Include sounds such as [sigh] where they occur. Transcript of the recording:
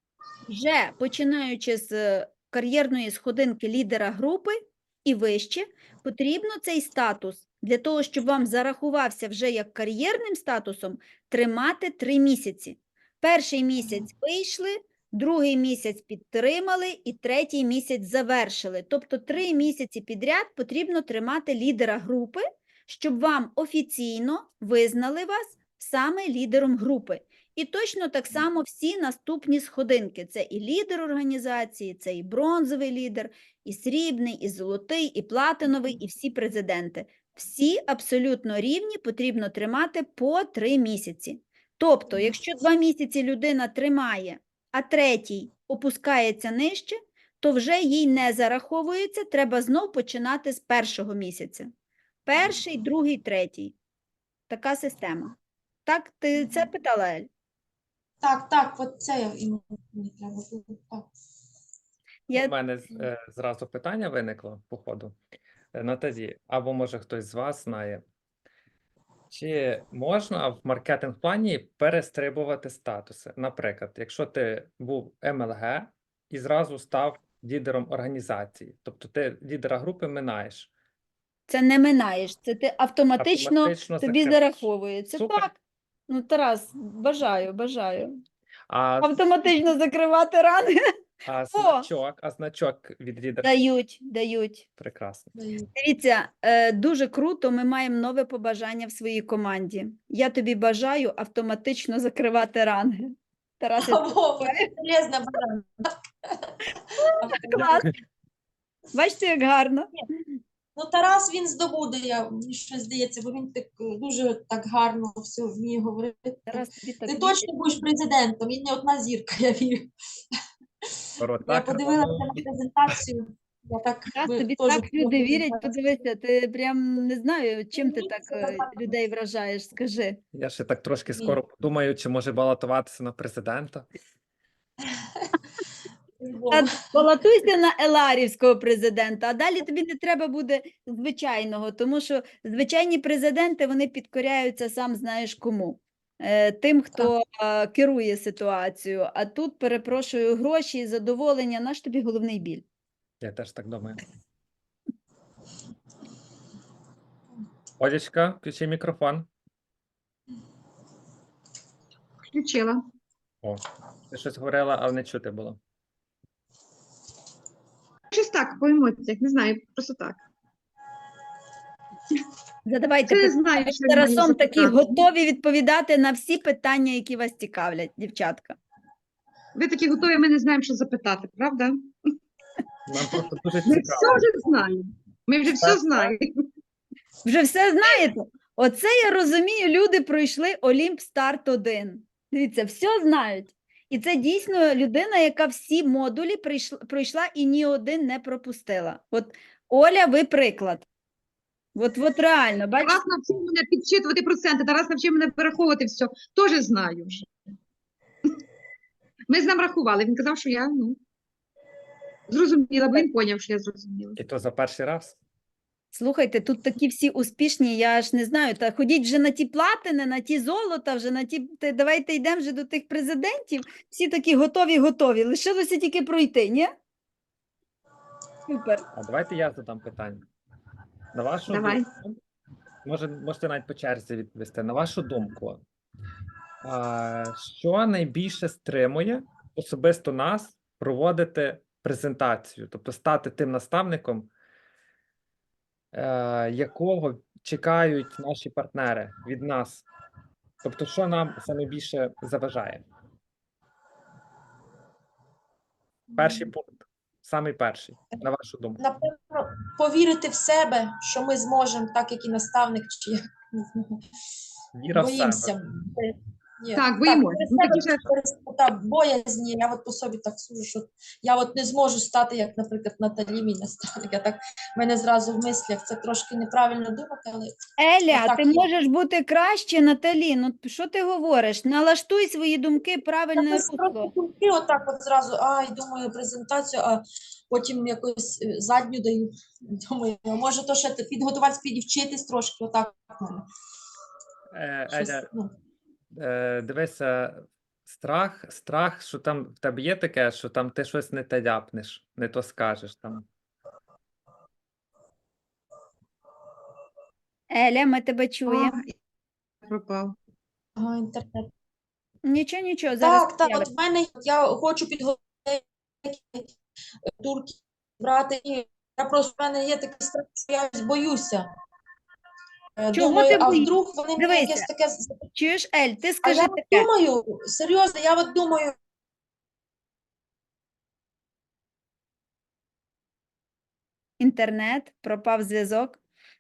Вже починаючи з е, кар'єрної сходинки лідера групи і вище, потрібно цей статус для того, щоб вам зарахувався вже як кар'єрним статусом, тримати три місяці. Перший місяць вийшли, другий місяць підтримали і третій місяць завершили. Тобто три місяці підряд потрібно тримати лідера групи, щоб вам офіційно визнали вас саме лідером групи. І точно так само всі наступні сходинки. Це і лідер організації, це і бронзовий лідер, і срібний, і золотий, і платиновий, і всі президенти. Всі абсолютно рівні потрібно тримати по три місяці. Тобто, якщо два місяці людина тримає, а третій опускається нижче, то вже їй не зараховується, треба знов починати з першого місяця. Перший, другий, третій. Така система. Так, ти це питала, Ель? Так, так, от це я і мені треба було. Так. Я У мене е, зразу питання виникло по ходу. Е, Наталі, або може хтось з вас знає, чи можна в маркетинг-плані перестрибувати статуси? Наприклад, якщо ти був МЛГ і зразу став лідером організації, тобто ти лідера групи минаєш. це не минаєш, це ти автоматично, Автоматично тобі зараховується. Супер. Так. Ну, Тарас, бажаю, бажаю. А, Автоматично закривати рани а значок, а значок від лідера дають, дають. прекрасно. Дивіться, е, дуже круто, ми маємо нове побажання в своїй команді. Я тобі бажаю автоматично закривати ранги. Тарас, я [laughs] клас. Бачите, як гарно. Ну, Тарас він здобуде, я, мені щось здається, бо він так е, дуже так гарно все вміє говорити. Тарас, тобі так Ти вірю. точно будеш президентом, він не одна зірка, я вірю. Я Рота подивилася на презентацію. Я так, ви тобі теж так люди вірять, подивися, ти прям не знаю, чим ти так е, людей вражаєш, скажи. Я ще так трошки Ні. скоро подумаю, чи може балотуватися на президента. Та балотуйся на Еларівського президента, а далі тобі не треба буде звичайного, тому що звичайні президенти вони підкоряються сам знаєш кому. Е, Тим, хто е, керує ситуацією. А тут, перепрошую, гроші і задоволення, наш тобі головний біль. Я теж так думаю. Олечка, включи мікрофон. Включила. О, ти щось говорила, але не чути було. Щось так, по емоціях, не знаю, просто так. Задавайте Ми що Тарасом такі запитати. готові відповідати на всі питання, які вас цікавлять, дівчатка. Ви такі готові, ми не знаємо, що запитати, правда? Нам просто дуже Ми цікаво. все вже знаємо. Ми вже все знаємо. Вже все знаєте? Оце я розумію, люди пройшли Олімп Старт 1. Дивіться, все знають. І це дійсно людина, яка всі модулі прийшла, пройшла і ні один не пропустила. От Оля, ви приклад. От, от реально, бачите? Тарас навчив мене підсчитувати проценти, Тарас навчив мене перераховувати все. Теж знаю вже. Ми з ним рахували. Він казав, що я ну, зрозуміла, бо він поняв, що я зрозуміла. І то за перший раз. Слухайте, тут такі всі успішні, я ж не знаю. Та ходіть вже на ті платини, на ті золота, вже на ті. Та давайте йдемо вже до тих президентів. Всі такі готові, готові. Лишилося тільки пройти, ні? Супер. А давайте я задам питання. На вашу Давай. думку, може, можете навіть по черзі відповісти. На вашу думку, а, що найбільше стримує особисто нас проводити презентацію, тобто стати тим наставником, е, якого чекають наші партнери від нас? Тобто, що нам найбільше заважає? Перший пункт, самий перший, на вашу думку. Напевно, повірити в себе, що ми зможемо, так як і наставник, чи. Віра в себе. Ні, Так, боїмося. Ну, такі ж- та боязні. Я от по собі так сужу, що я от не зможу стати, як, наприклад, Наталі, мій наставник. [laughs] Я так в мене зразу в мислях. Це трошки неправильно думати, але Еля, Отак ти можеш бути краще, Наталі. Ну що ти говориш? Налаштуй свої думки правильне Якось русло. просто думки отак от зразу, ай, думаю, презентацію, а потім якось е, задню даю. [laughs] Думаю, а може то ще підготуватися, підівчитись трошки, отак. в мене. Е, Щось, Еля, ну, е, дивися, страх, страх, що там в тебе є таке, що там ти щось не те ляпнеш, не то скажеш там. Еля, ми тебе чуємо. Пропав. ага, інтернет. Нічого, нічого, зараз. Так, так, з'явиться. от в мене я хочу підготувати турки брати. і Я просто в мене є такий страх, що я боюся. Е, Чого думаю, ти а боїшся? вдруг вони мені Дивися. якесь таке. з- Чуєш, Ель, ти А скажи я от таке. думаю, серйозно, я от думаю, Інтернет, пропав зв'язок.